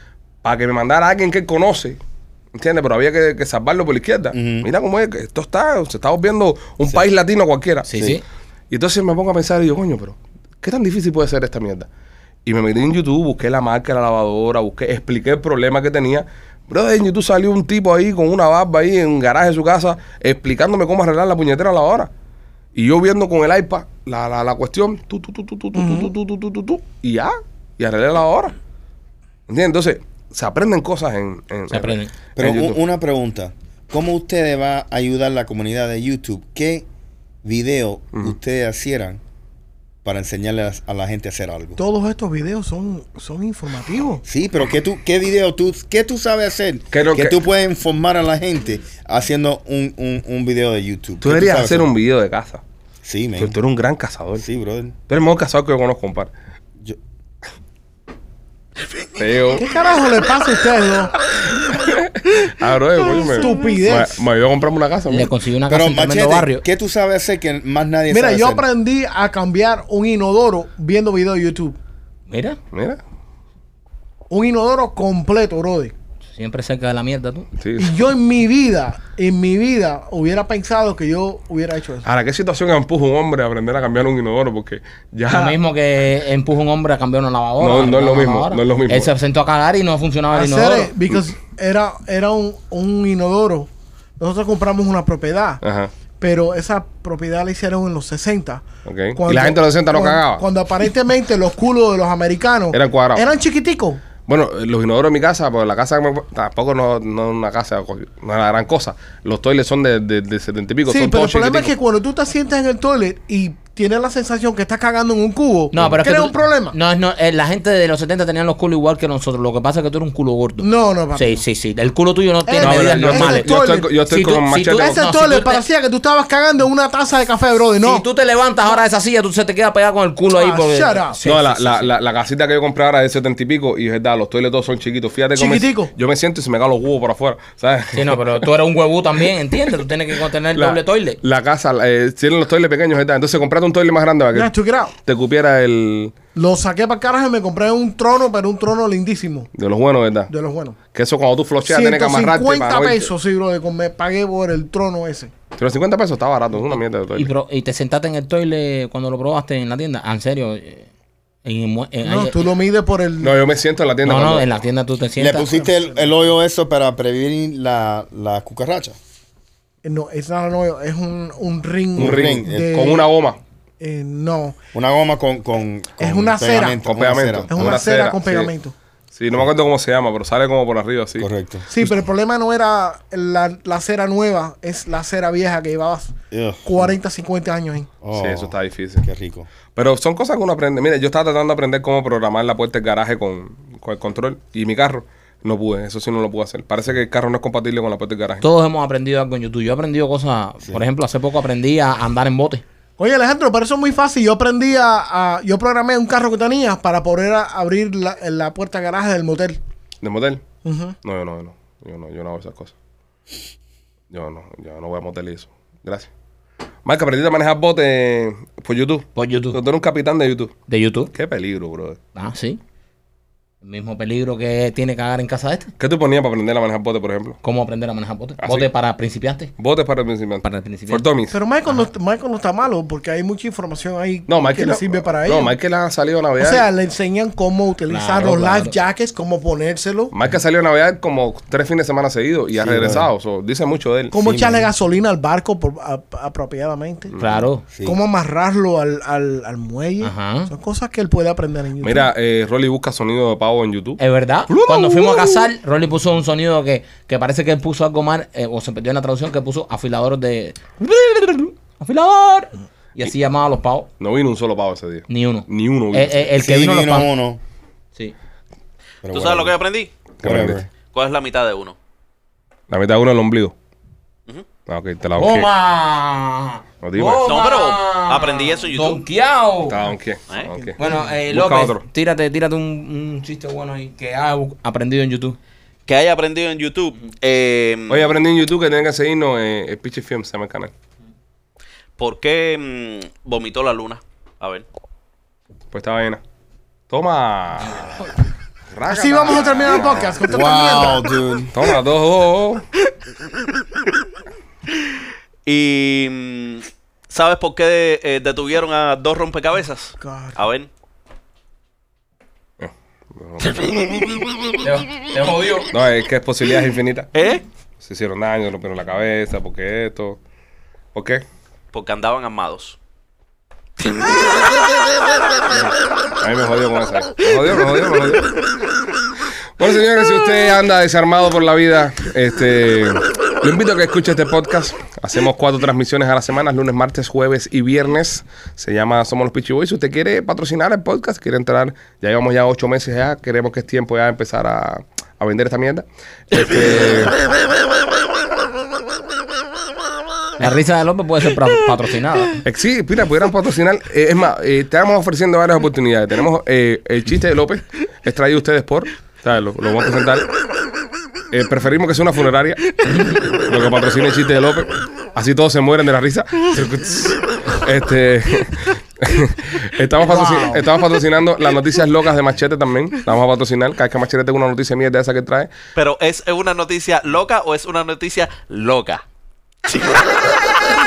para que me mandara a alguien que él conoce. ¿Entiendes? Pero había que, que salvarlo por la izquierda. Ujú. Mira cómo es, que esto está, se está volviendo un país latino cualquiera. Sí, sí. Y entonces me pongo a pensar y digo, coño, pero ¿qué tan difícil puede ser esta mierda? Y me metí en YouTube, busqué la marca de la lavadora, busqué, expliqué el problema que tenía. Brother, en YouTube salió un tipo ahí con una barba ahí en un garaje de su casa explicándome cómo arreglar la puñetera lavadora. Y yo viendo con el iPad la, la, la cuestión, tú, tú, tú, tú, tú, tú, tú, tú, tú, tú, tú, tú, y ya, y arreglé la lavadora. ¿Entiendes? Entonces, se aprenden cosas en, en- Se aprenden. en Pero u- YouTube. una pregunta. ¿Cómo ustedes van a ayudar a la comunidad de YouTube? ¿Qué video Mm. ustedes hicieran para enseñarle a, a la gente a hacer algo? Todos estos videos son, son informativos. Sí, pero ¿qué, tú, qué video tú, qué tú sabes hacer? Que no- que, que- tú puedes informar a la gente haciendo un, un, un video de YouTube. Tú ¿Qué deberías sabes hacer un video de caza. Sí, man. Tú, tú eres un gran cazador. Sí, brother. Tú eres el mejor cazador que yo conozco, compadre. Yo- Teo. ¿Qué carajo le pasa a ustedes dos? Ah, bro, coño, me, Estupidez. me, me ayudó a comprarme una casa. Le bro. consiguió una casa Pero, en tremendo Machete, barrio. ¿qué tú sabes hacer que más nadie Mira, sabe yo hacer? aprendí a cambiar un inodoro viendo videos de YouTube. Mira, Mira. Un inodoro completo, brother. siempre cerca de la mierda tú. Sí. Y yo en mi vida, en mi vida, hubiera pensado que yo hubiera hecho eso. Ahora, ¿qué situación empuja un hombre a aprender a cambiar un inodoro? Porque ya. Lo mismo que empuja un hombre a cambiar una lavadora. No, no es lo Una mismo, lavadora. no es lo mismo. Él se sentó a cagar y no funcionaba el Hacer inodoro. es- because era, era un, un inodoro. Nosotros compramos una propiedad, Ajá. pero esa propiedad la hicieron en los 60. Ok. ¿Y la gente de los 60 no cuan- cagaba? Cuando aparentemente los culos de los americanos Eran cuadrados. Eran chiquiticos. Bueno, eh, los inodoros en mi casa, pero la casa que me- tampoco no, no es una casa, co- no es la gran cosa. Los toiles son de, de, de 70 y pico. Sí, son pero el todos problema es que chiquiticos. cuando tú te sientas en el toilet y tienes la sensación que estás cagando en un cubo, No, pero es que crea tú- un problema. No, es no, eh, la gente de los 70 tenían los culos igual que nosotros. Lo que pasa es que tú eres un culo gordo. No, no, papi. Eh, Sí, sí, sí. El culo tuyo no tiene No, pero medidas yo, normales. estoy, yo estoy, normales. yo estoy Si con tú- si machete. tú- con- Ese No, si tú toilet te- parecía que tú estabas cagando en una taza de café, brother. No. Si tú te levantas ahora de esa silla, tú se te queda pegado con el culo ahí. Ah, porque- shut up. Sí, no, sí, la, sí, la, sí. la- la casita que yo compré ahora es de 70 y pico y es verdad, los toiles todos son chiquitos. Fíjate cómo me- Chiquitico. yo me siento y se me caen los huevos por afuera. ¿Sabes? Sí, no, pero tú eres un huevú también, ¿entiendes? Tú tienes que contener el doble toile. La casa, la- eh, tienen los toiles pequeños, ¿verdad? Entonces comprate un toile más grande para que Ya, check it out. te cupiera el Lo saqué para carajo y me compré un trono, pero un trono lindísimo. de los buenos, ¿verdad? De los buenos. Que eso cuando tú flocheas tienes que amarrarte para 150 no irte. pesos, sí, brother, con- me pagué por el trono ese. Pero 50 pesos está barato, es una mierda de Y, toile. pro- y te sentaste en el toile cuando lo probaste en la tienda. Ah, en serio. eh, en el mue- en- No, Eh, ahí- tú lo mides por el. No, yo me siento en la tienda. no, no, cuando- en la tienda tú te Le sientas. pusiste el, el hoyo eso para prevenir la, la cucaracha. No, es nada nuevo, es un, un ring. un ring de- eh, con una goma. eh, no, Una goma con, con, con Es una cera. Con una pegamento. cera. es una, Una cera, cera, con sí. pegamento. Sí, no me acuerdo cómo se llama, pero sale como por arriba, sí. Correcto. Sí, pero el problema no era la, la cera nueva, es la cera vieja que llevabas Ugh. 40, 50 años ahí. Oh, Sí, eso está difícil. Qué rico. Pero son cosas que uno aprende. Mira, yo estaba tratando de aprender cómo programar la puerta del garaje con, con el control y mi carro. No pude, eso sí no lo pude hacer. Parece que el carro no es compatible con la puerta del garaje. Todos hemos aprendido algo en YouTube. Yo he aprendido cosas. Por ejemplo, hace poco aprendí a andar en bote. Oye, Alejandro, pero eso es muy fácil. Yo aprendí a, a- Yo programé un carro que tenía para poder a- abrir la, la puerta de garaje del motel. ¿De motel? No, yo no, yo no. Yo no, yo no hago esas cosas. Yo no, yo no voy a motel y eso. Gracias. Marca, aprendiste a manejar bote por YouTube. Por YouTube. Tú eres un capitán de YouTube. De YouTube. Qué peligro, brother. Ah, sí. El mismo peligro que tiene cagar en casa de este. ¿Qué tú ponías para aprender a manejar bote, por ejemplo? ¿Cómo aprender a manejar bote? Ah, Bote sí. para principiantes. Botes para principiantes. Para For principiantes. dummies. Pero Michael no, Michael no está malo porque hay mucha información ahí No, que Michael le sirve para No, ellos. Michael ha salido a o navegar. sea, le enseñan cómo utilizar Claro, los claro. life jackets, cómo ponérselo, Michael ha salido a navegar como tres fines de semana seguidos y ha regresado. So, dice mucho de él. cómo echarle gasolina al barco por- a- apropiadamente, Claro. Sí. cómo amarrarlo al, al- al muelle. Ajá. Son cosas que él puede aprender en YouTube. Mira, eh, Rolly busca sonido de pavo en YouTube. Es verdad. Cuando fuimos a cazar, Rolly puso un sonido que, que parece que él puso algo mal, eh, o se perdió en la traducción, que puso afilador de. ¡Afilador! Y así llamaba a los pavos. No vino un solo pavo ese día. Ni uno. Ni uno vino. Eh, eh, el que Sí, vino a los vino pavos. uno. Sí. Pero ¿Tú sabes lo que whatever. aprendí? ¿Qué aprendiste? ¿Cuál es la mitad de uno? La mitad de uno en el ombligo. Ah, ok, Oh, te la busqué. ¡Toma! No, dime. No, pero aprendí eso en YouTube. Donkeado. Está donkey, ¿Eh? donkey. Bueno, eh, Busca López, otro. tírate, tírate un, un chiste bueno ahí que has aprendido en YouTube. Que haya aprendido en YouTube. Eh, Oye, aprendí en YouTube que tienen que seguirnos eh, el Pichi Film, se llama el canal. ¿Por qué mm, vomitó la luna? A ver. Pues está vaina. Toma. Rácata. Así vamos a terminar el podcast con tanta mierda. Wow, dude. Toma, dos, dos, dos. ¿Y mm, sabes por qué eh, detuvieron a dos rompecabezas? God. A ver. Te jodió. No, es que es posibilidades infinitas. ¿Eh? Se hicieron daño, se rompieron la cabeza, porque esto. ¿Por qué? Porque andaban armados. A mí me jodió con esa. Me jodió, me jodió, me jodió. Bueno, señores, si usted anda desarmado por la vida, este, lo invito a que escuche este podcast. Hacemos cuatro transmisiones a la semana, lunes, martes, jueves y viernes. Se llama Somos los Pichiboys. Si usted quiere patrocinar el podcast, quiere entrar, ya llevamos ya ocho meses ya, queremos que es tiempo ya de empezar a, a vender esta mierda. Este, La risa de López puede ser pra- patrocinada. Eh, Sí, mira, pudieran patrocinar. Eh, es más, eh, estamos ofreciendo varias oportunidades. Tenemos eh, el chiste de López, es traído a ustedes por. ¿sabes? Lo, lo vamos a presentar. Eh, preferimos que sea una funeraria. lo que patrocina el chiste de López. Así todos se mueren de la risa. Este. estamos, patrocin- estamos patrocinando las noticias locas de Machete también. Las vamos a patrocinar. Cada vez que Machete tenga una noticia mierda esa que trae. Pero ¿es una noticia loca o es una noticia loca?